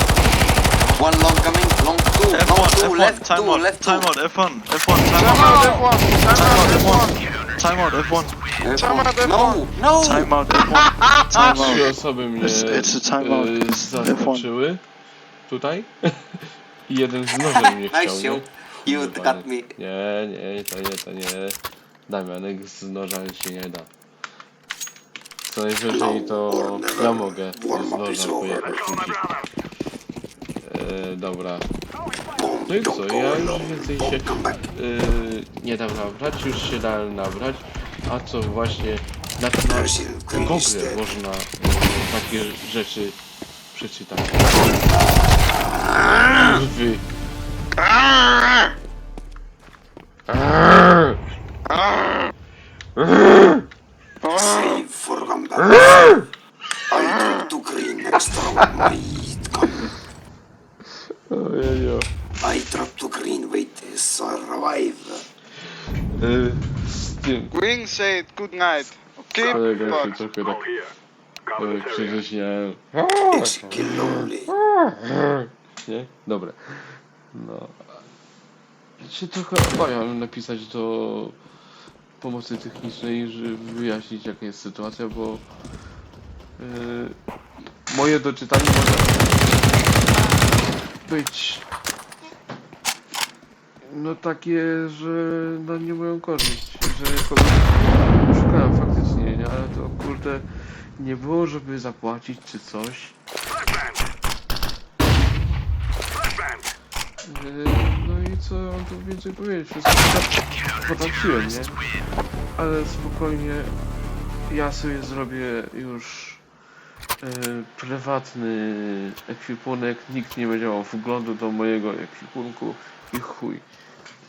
One long coming, long two, long F1, two, F1, left time two, out, left time two. out, F1, F1, time Time out, out F1! Time out F1! time out, F1, Time out F1! No, no. time out, F1, time Trzy out. osoby mnie It's- it's a timeout. e, It's zaskoczyły. Tutaj. I jeden z nożem mnie chciał, nie? You Kurwa, got me. Nie, nie, to nie, to nie. Damianek z noża się nie da. Co najwyżej to ja mogę z noża pojechać. E, dobra. No i co, ja już więcej się e, nie dam nabrać, już się dałem nabrać. A co właśnie na, na Google można e, takie rzeczy przeczytać. Wy. Save for Gamba. I drink to green extra with my gun. Ojejo. I drop to green wait survive. E, z tym Wing said good night. Okay, kolega się but trochę tak e, przeżyźniałem. It's kill lonely. Nie? Dobra. No. Się trochę obawiam napisać do pomocy technicznej, żeby wyjaśnić jaka jest sytuacja, bo yy, moje doczytanie może być no takie, że na nie moją korzyść, że kogoś szukałem faktycznie, nie? ale to kurde nie było, żeby zapłacić czy coś. Yy, No i co mam tu więcej powiedzieć? Wszystko tak potrafiłem, nie? Ale spokojnie, ja sobie zrobię już yy, prywatny ekwipunek, nikt nie będzie miał wglądu do mojego ekwipunku i chuj.